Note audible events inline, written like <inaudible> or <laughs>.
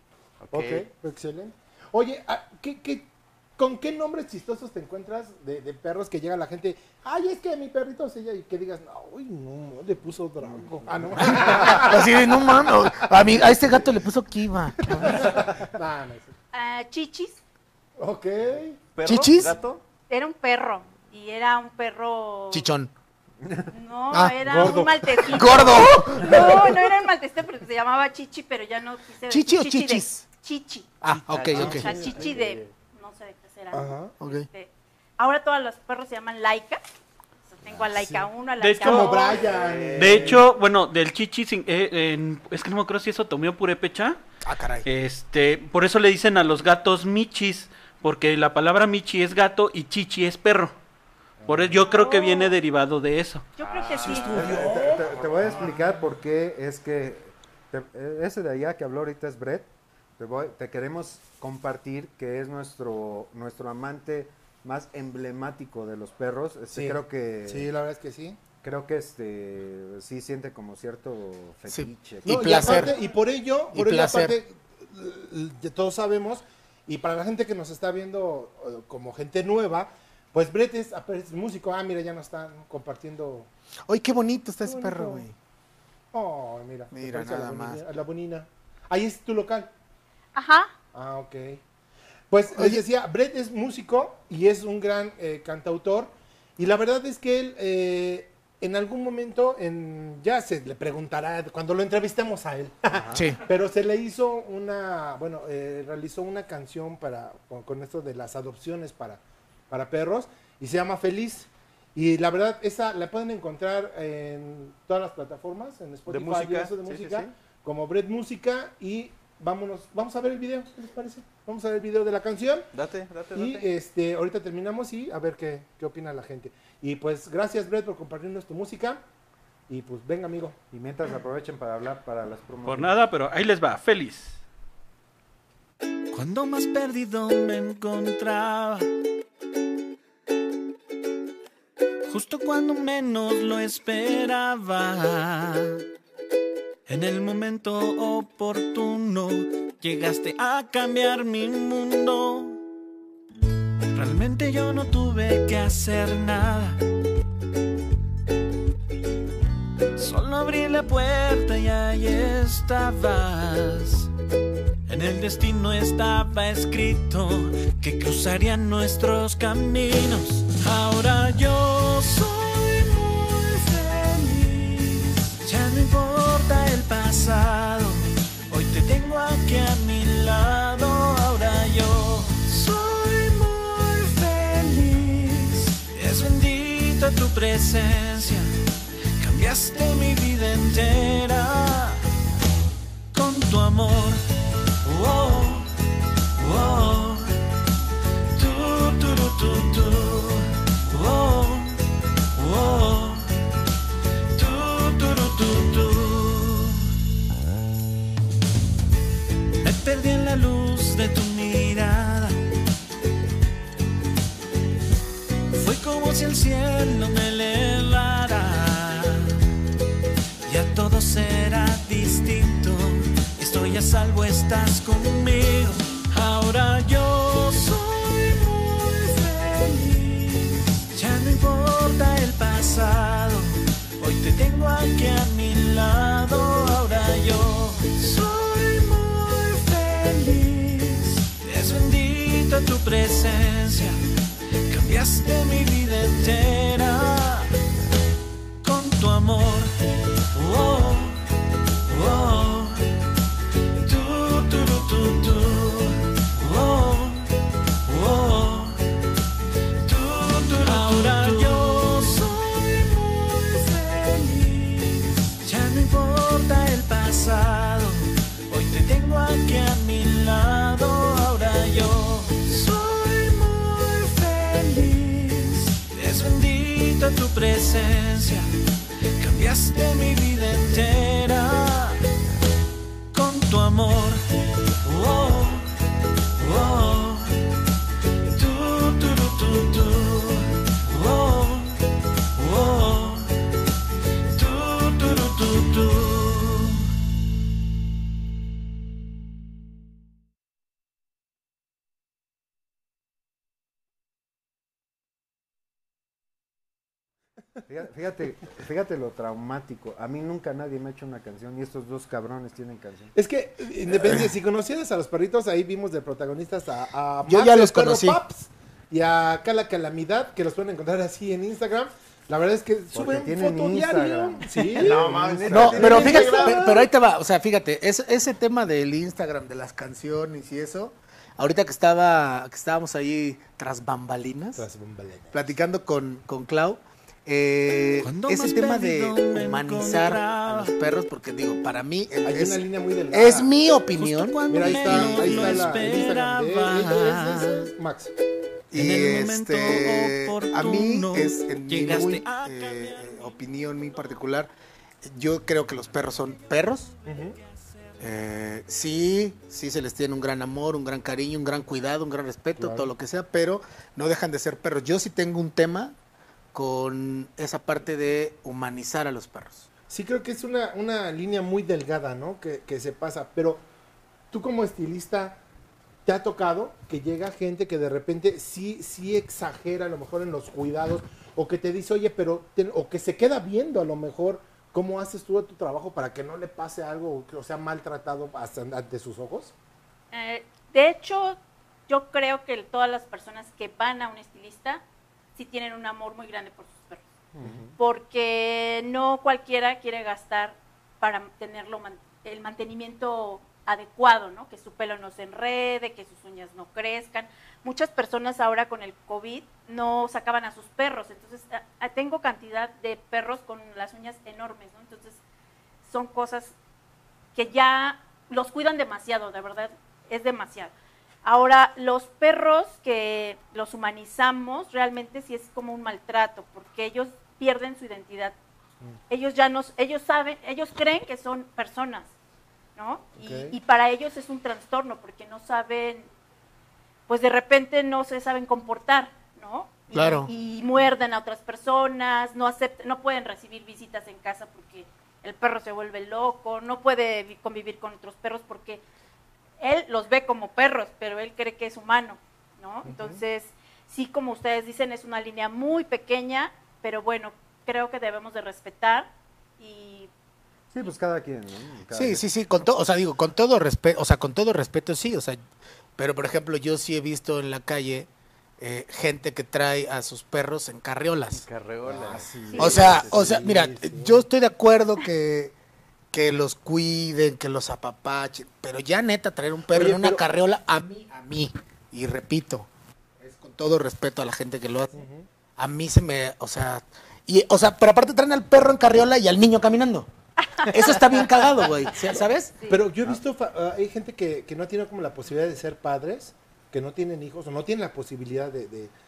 Ok. ok, excelente. Oye, ah, ¿qué, qué, con qué nombres chistosos te encuentras de, de perros que llega la gente? Ay, es que mi perrito se llama", y que digas, no, uy, no, le puso Drago. Ah, no. Así de, no mames. A, mí- a este gato le puso Kiva. Ah, <laughs> no, sí. Ah, Chichis Ok. ¿Perro? ¿Chichis? ¿Gato? era un perro y era un perro... Chichón. No, Ah, era gordo. un <laughs> maltecito. Gordo. No, no era un maltecito porque se llamaba Chichi, pero ya no quise decir ¿Chichi o de- chichis? chichi. Ah, ok, ok. O sea, Chichi de... No sé de qué será. Ajá. Ok. Este, ahora todos los perros se llaman Laika. O sea, tengo a Laika 1, a De Laika hecho- Como 2. Brian. eh. eh, De hecho, bueno, del chichi, sin- eh, en- es que no me acuerdo si eso tomó purépecha. Ah, caray. Este, por eso le dicen a los gatos michis, porque la palabra michi es gato y chichi es perro. Por eso yo creo que viene derivado de eso. Yo creo que sí. Te, te- te- te voy a explicar por qué es que te- eh, ese de allá que habló ahorita es Brett. Te, voy- te queremos compartir que es nuestro, nuestro amante más emblemático de los perros. Este, Sí. Creo que Sí, la verdad es que sí. creo que este sí siente como cierto Sí. fetiche. Y No, placer. aparte- y por ello, Y por ello placer. aparte, l- l- ya todos sabemos, y para la gente que nos está viendo eh, como gente nueva, pues Brett es, ape- es músico. Ah, mira, ya nos están compartiendo. Oye, qué bonito está Qué ese perro, güey. bonito. Oh, mira. se Mira, parece a la nada bonina- más. a la bonina. Ahí es tu local. Ajá. Ah, ok. Pues les Oye. decía, Brett es músico y es un gran eh, cantautor. Y la verdad es que él eh, en algún momento, en, ya se le preguntará cuando lo entrevistemos a él. Sí. Pero se le hizo una, bueno, eh, realizó una canción para, con, con esto de las adopciones para, para perros y se llama Feliz. Y la verdad, esa la pueden encontrar en todas las plataformas, en Spotify, y música, eso de sí, sí, música, sí. como Bread Música y vámonos, vamos a ver el video, ¿qué les parece? Vamos a ver el video de la canción Date, date, y date. este, ahorita terminamos y a ver qué, qué opina la gente. Y pues gracias Brett por compartirnos tu música y pues venga amigo. Y mientras aprovechen para hablar para las promociones. Por nada, pero ahí les va, feliz. Cuando más perdido me encontraba, justo cuando menos lo esperaba, en el momento oportuno llegaste a cambiar mi mundo. Realmente yo no tuve que hacer nada. Solo abrí la puerta y ahí estabas. En el destino estaba escrito que cruzarían nuestros caminos. Ahora yo soy muy feliz. Ya no importa el pasado. Hoy te tengo aquí a mi lado. Ahora yo soy muy feliz. Es bendita tu presencia. Cambiaste mi vida entera con tu amor. Oh, oh, tu, tu, tu, tu, tu. Oh, oh, tu, tu, tu, tu, tu. Me perdí en la luz de tu mirada. Fue como si el cielo me elevara ya todo será distinto. Estoy a salvo, estás conmigo. Ahora yo soy muy feliz. Ya no importa el pasado. Hoy te tengo aquí a mi lado. Ahora yo soy muy feliz. Es bendita tu presencia. Cambiaste mi vida entera con tu amor. Oh, oh, tu, tu, tu, tu, tu. Oh, oh, tu, tu, tu, Ahora yo soy muy feliz. Ya no importa el pasado. Hoy te tengo aquí a mi lado. Ahora yo soy muy feliz. Es bendita tu presencia. Cambiaste mi vida entera con tu amor. Oh, oh, tu, tu, tu, tu, tu. Oh, oh, tu, tu, tu, tu, tu. Fíjate, fíjate, fíjate lo traumático. A mí nunca nadie me ha hecho una canción y estos dos cabrones tienen canción. Es que, independiente, si conocieras a los perritos, ahí vimos de protagonistas a, a Yo Max, ya el los perro conocí. Paps, y a Cala Calamidad, que los pueden encontrar así en Instagram. La verdad es que suben tienen foto diario. Instagram. Sí. No, mames. No, Tienen pero fíjate, Instagram. pero, pero ahí te va, o sea, fíjate, es- ese tema del Instagram, de las canciones y eso, ahorita que estaba, que estábamos ahí tras bambalinas, Tras bambalinas. platicando con, con Clau, eh, Cuando ese más tema de perdido me humanizar a los encontrarás. perros, porque digo, para mí Hay es, una línea muy delgada. es mi opinión. Mira, ahí está, ahí está la, eh, el Instagram de esperaba. Max. Y En el momento este, a mí oportuno es en mi llegaste muy, a eh, opinión muy particular. Yo creo que los perros son perros. Eh, sí, sí se les tiene un gran amor, un gran cariño, un gran cuidado, un gran respeto, todo lo que sea, pero no dejan de ser perros. Yo sí tengo un tema con esa parte de humanizar a los perros. Sí creo que es una, una línea muy delgada, ¿no? Que, que se pasa. Pero tú como estilista, ¿te ha tocado que llega gente que de repente sí, sí exagera a lo mejor en los cuidados? O que te dice, oye, pero... ten- o que se queda viendo a lo mejor cómo haces tú tu trabajo para que no le pase algo o que o sea maltratado hasta ante sus ojos. Eh, de hecho, yo creo que todas las personas que van a un estilista sí tienen un amor muy grande por sus perros. Porque no cualquiera quiere gastar para tenerlo man- el mantenimiento adecuado, ¿no? Que su pelo no se enrede, que sus uñas no crezcan. Muchas personas ahora con el COVID no sacaban a sus perros, entonces a- a- tengo cantidad de perros con las uñas enormes, ¿no? Entonces son cosas que ya los cuidan demasiado, de verdad, es demasiado. Ahora, los perros que los humanizamos realmente sí es como un maltrato, porque ellos pierden su identidad. Ellos ya no, ellos saben, ellos creen que son personas, ¿no? Y- Ok. Y, para ellos es un trastorno, porque no saben, pues de repente no se saben comportar, ¿no? Y- Claro. Y muerden a otras personas, no aceptan, no pueden recibir visitas en casa porque el perro se vuelve loco, no puede vi- convivir con otros perros porque él los ve como perros, pero él cree que es humano, ¿no? Entonces, sí, como ustedes dicen, es una línea muy pequeña, pero bueno, creo que debemos de respetar y Sí, pues cada quien. ¿no? Cada Sí, quien. sí, sí, con todo, o sea, digo, con todo respeto, o sea, con todo respeto sí, o sea, pero por ejemplo, yo sí he visto en la calle eh, gente que trae a sus perros en carriolas. Carreola. O sea, Sí, o sea, sí, mira, sí. yo estoy de acuerdo que, que los cuiden, que los apapachen, pero ya neta traer un perro Oye, en una pero- carriola a mí, a mí, y repito, es con todo respeto a la gente que lo hace. A mí se me, o sea, y o sea, pero aparte traen al perro en carriola y al niño caminando. Eso está bien cagado, güey. o sea, ¿Sabes? Pero yo he visto, fa- ah, hay gente que, que no tiene como la posibilidad de ser padres, que no tienen hijos o no tienen la posibilidad de, de-